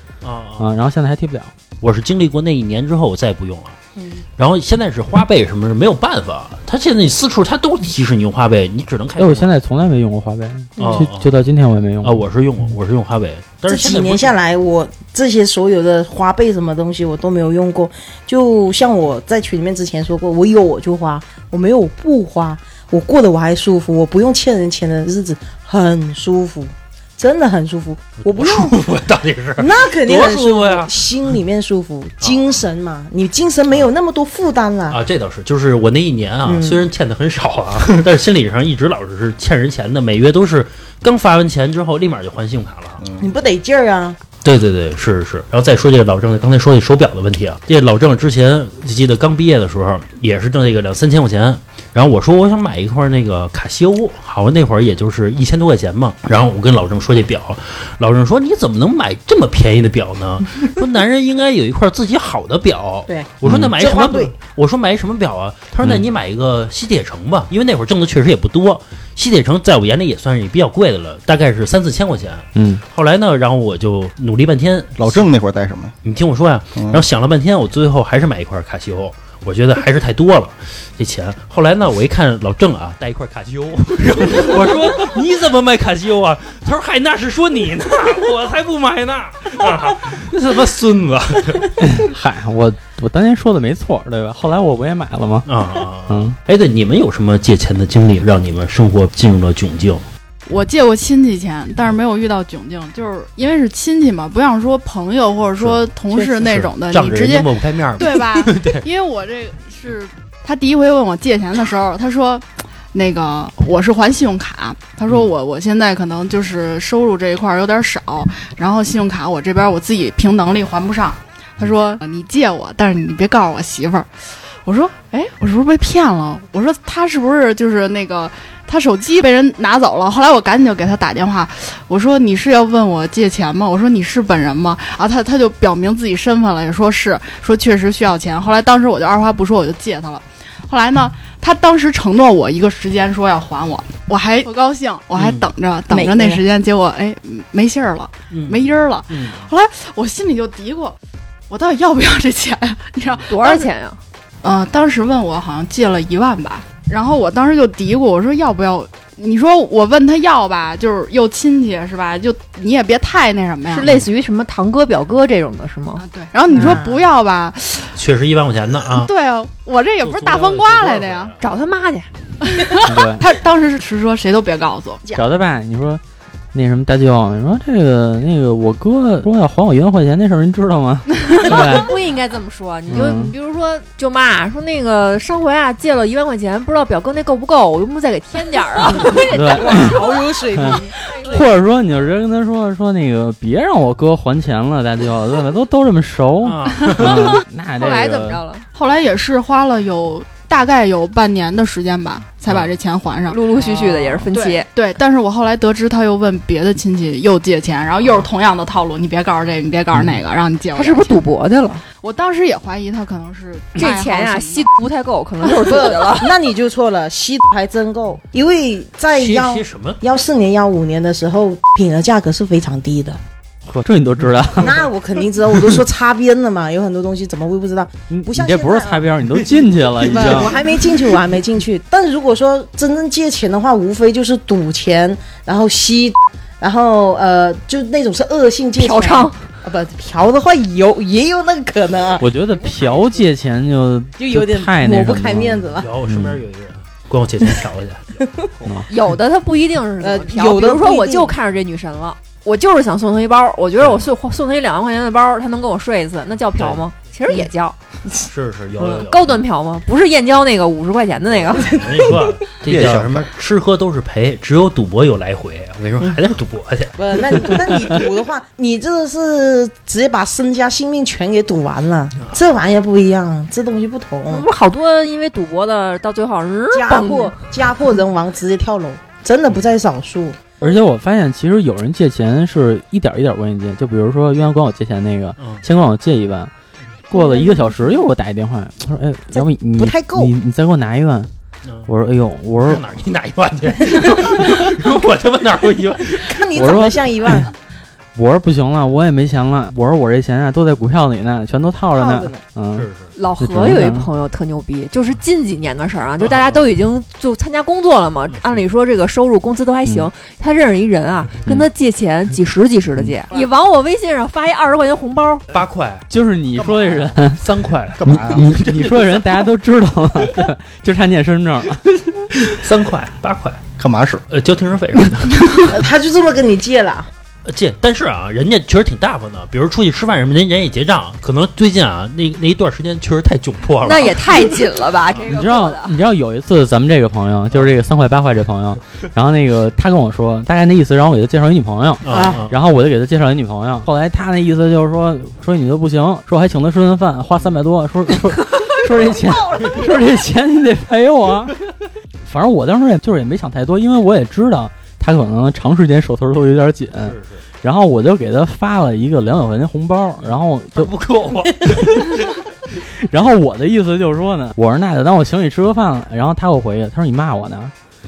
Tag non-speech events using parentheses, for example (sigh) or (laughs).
啊啊！啊，然后现在还提不了。我是经历过那一年之后，我再也不用了。嗯然后现在是花呗什么的没有办法，他现在你四处他都提示你用花呗，你只能开哎，通。我现在从来没用过花呗，哦就就到今天我也没用啊，过。我是用过，我是用花呗，但这是几年下来，来，我这些所有的花呗什么东西我都没有用过。就像我在群里面之前说过，我有我就花，我没有我不花，我过得我还舒服，我不用欠人钱的日子很舒服。真的很舒服。我不用， (laughs) 我到底是 (laughs) 那肯定多很舒服呀！心里面舒服，精神嘛，你精神没有那么多负担了。啊，这倒是，就是我那一年啊，嗯虽然欠的很少啊， (laughs) 但是心理上一直老是欠人钱的，每月都是刚发完钱之后立马就还信用卡了。你不得劲儿 (laughs) 啊！对对对，是是是。然后再说这个老郑刚才说这手表的问题啊，这老郑之前记得刚毕业的时候也是挣这个两三千块钱，然后我说我想买一块那个卡西欧，好像那会儿也就是一千多块钱嘛。 (laughs) 然后我跟老郑说这表，老郑说你怎么能买这么便宜的表呢？说男人应该有一块自己好的表。对，嗯我说那买一什么这话对？我说买一什么表啊？他说那你买一个西铁城吧，因为那会儿挣的确实也不多，西铁城在我眼里也算是比较贵的了，大概是三四千块钱。嗯，后来呢，然后我就努力半天，老郑那会儿戴什么呀？你听我说呀、然后想了半天，我最后还是买一块卡西欧，我觉得还是太多了，这钱。后来呢，我一看老郑啊带一块卡西欧， (laughs) 然后我说你怎么买卡西欧啊？他说嗨，那是说你呢， (laughs) 我才不买呢，啊，那他妈孙子啊嗨，我我当年说的没错，对吧？后来我不也买了吗？啊！ (laughs) 啊嗯，哎，对，你们有什么借钱的经历，让你们生活进入了窘境？我借过亲戚钱，但是没有遇到窘境，就是因为是亲戚嘛，不像说朋友或者说同确实事那种的，仗你着直人家接抹不开面儿嘛，对 (laughs) 吧？因为我这是他第一回问我借钱的时候，他说。那个我是还信用卡，他嗯说我我现在可能就是收入这一块儿有点少，然后信用卡我这边我自己凭能力还不上，他说呃你借我，但是你别告诉我媳妇儿。我说哎，我是不是被骗了？我说他是不是就是那个他手机被人拿走了？后来我赶紧就给他打电话，我说你是要问我借钱吗？我说你是本人吗？啊，他他就表明自己身份了，也说是，说确实需要钱。后来当时我就二话不说，我就借他了。后来呢，他当时承诺我一个时间说要还我，我还不高兴，我还等着、等着那时间，结果哎没信儿了，嗯没音儿了。嗯后来我心里就嘀咕，我到底要不要这钱？你知道多少钱呀、呃，当时问我好像借了一万吧，然后我当时就嘀咕，我说要不要？你说我问他要吧，就是又亲戚是吧？就你也别太那什么呀。是类似于什么堂哥、表哥这种的，是吗？啊，对。然后你说不要吧，确实一万块钱的啊，对啊，我这也不是大风刮来的呀。找他妈去，对。他当时是说谁都别告诉我，找他爸，你说那什么大舅，你说这个那个我哥说要还我一万块钱那事儿，您知道吗？对吧？不应该这么说。你就、嗯你比如说舅妈说那个上回啊借了一万块钱，不知道表哥那够不够，我用不用再给添点儿啊？ (laughs) 对，好有水平，或者说你就直接跟他说说那个别让我哥还钱了，大舅，对吧？都都这么熟，啊，嗯那后来这怎么个着了？后来也是花了有大概有半年的时间吧，才把这钱还上。陆陆续续的也是分期，对，但是我后来得知他又问别的亲戚又借钱，然后又是同样的套路，你别告诉这个，你别告诉那个，让你借我。嗯他是不是？赌博去了？我当时也怀疑他可能是这卖好钱呀、什么吸不太够，可能就是赌的了。那你就错了，吸还真够，因为在七幺七什么？幺四年、幺五年的时候，品的价格是非常低的。 (laughs) 呵，这你都知道？那我肯定知道，我都说擦边了嘛，有很多东西怎么会不知 (laughs) 道？你不你像这不是现在啊擦边儿，你都进去了已经。我还没进去，我还没进去。但如果说真正借钱的话，无非就是赌钱，然后吸，然后呃，就那种是恶性借钱。 (laughs) 嫖娼啊，不嫖的话有也有那个可能啊，我觉得嫖借钱就就有点太抹那什不么开了面子了。有，我身边有一个人嗯管我借钱少一点。有的他不一定是什么呃嫖有的比如说不一定我就看上这女神了，我就是想送她一包，我觉得我送送她一两万块钱的包，她能跟我睡一次，那叫嫖吗？其实也叫 (laughs) 是是有有有嗯高端嫖吗？不是燕郊那个五十块钱的那个，我跟你 (laughs) 说，这别叫想什么？吃喝都是赔，只有赌博有来回。啊我跟你说，还得是赌博去。不，那你那你赌的话，你这是直接把身家性命全给赌完了，这玩意儿不一样，这东西不同。不 (laughs) 是好多因为赌博的到最后嗯家破家破人亡，直接跳楼，真的不在少数。而且我发现，其实有人借钱是一点儿一点儿管你借，就比如说原来管我借钱那个，嗯先管我借一万，过了一个小时又给我打一电话，他说：“哎，这要不你不太够你你再给我拿一万。”嗯我说：“哎呦，我我说上哪儿给你拿一万去？ (laughs) 我他妈哪儿有一万？看你我长说得像一万，我说不行了，我也没钱了，我说我这钱啊都在股票里呢，全都套着套呢着。呢嗯，是是，老何有一朋友特牛逼，就是近几年的事儿啊，就大家都已经就参加工作了嘛，按理说这个收入工资都还行嗯。他认识一人啊，跟他借钱几十几十的借，嗯你往我微信上发一二十块钱红包，八块、就是你说的人，三块、干嘛呀？你 (laughs) 你说的人大家都知道了，对吧就差念身份证了。三块、八块，干嘛使？呃，交停车费什么的 (laughs) 呃他就这么跟你借了，呃借。但是啊，人家确实挺大方的，比如出去吃饭什么，人人也结账。可能最近啊，那那一段时间确实太窘迫了。那也太紧了吧？这个你知道做的，你知道有一次咱们这个朋友，就是这个三块八块这朋友，然后那个他跟我说大概那意思，让我给他介绍一女朋友，啊啊，然后我就给他介绍一女朋友。后来他那意思就是说说你这不行，说还请他吃顿饭，花三百多，说说说这钱，说这钱你得赔我啊。反正我当时也就是也没想太多，因为我也知道他可能长时间手头都有点紧，是是然后我就给他发了一个两百块钱红包，然后就不够啊，然后我的意思就是说呢，我说那就当我请你吃个饭了。然后他给我回去，他说你骂我呢，